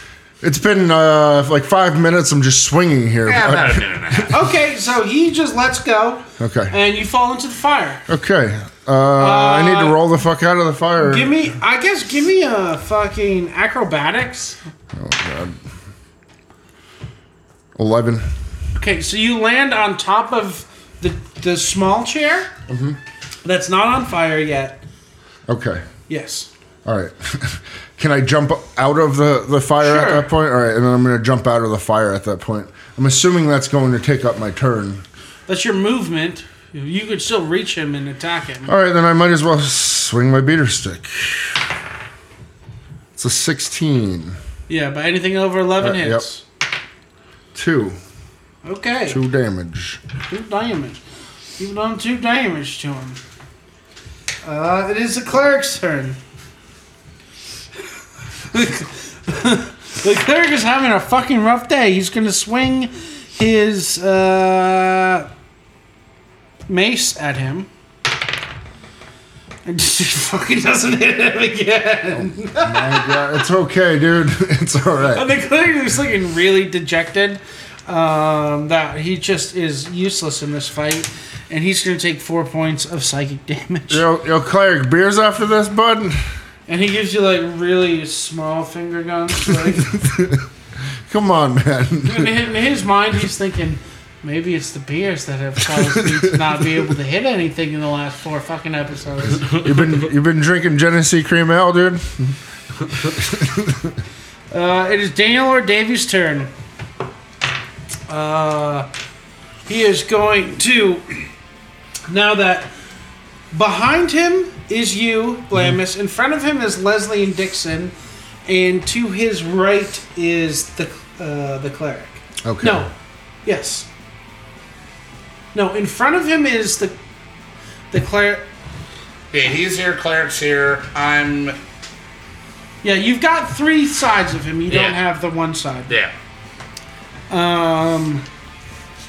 It's been uh, like five minutes. I'm just swinging here. Yeah, about a minute and a half. Okay, so he just lets go. Okay. And you fall into the fire. okay. Uh, I need to roll the fuck out of the fire. Give me, I guess, give me a fucking acrobatics. Eleven. Okay, so you land on top of the the small chair Mm-hmm. that's not on fire yet. Okay. Yes. All right. can I jump out of the the fire at Sure. that point? All right, and then I'm gonna jump out of the fire at that point. I'm assuming that's going to take up my turn. That's your movement. You could still reach him and attack him. All right, then I might as well swing my beater stick. It's a 16. Yeah, but anything over 11 Uh, yep. hits. Two. Okay. Two damage. Two damage. You've done two damage to him. Uh, it is the cleric's turn. the cleric is having a fucking rough day. He's gonna swing his uh, mace at him. And just fucking doesn't hit him again. Yeah, it's okay, dude. It's all right. And the cleric is looking really dejected. Um, that he just is useless in this fight, and he's gonna take four points of psychic damage. Yo, yo, cleric, beers after this, bud? And he gives you like really small finger guns. Like Come on, man. in hi- in his mind, he's thinking maybe it's the beers that have caused me to not be able to hit anything in the last four fucking episodes. You've been you've been drinking Genesee cream ale, dude. Uh, it is Daniel or Davy's turn. Uh, he is going to. Now that behind him is you, Blamis. In front of him is Leslie and Dixon, and to his right is the uh, the cleric. Okay. No. Yes. No. In front of him is the the cleric. Yeah, he's here. Cleric's here. I'm. Yeah, you've got three sides of him. You don't Yeah. have the one side. Yeah. Um,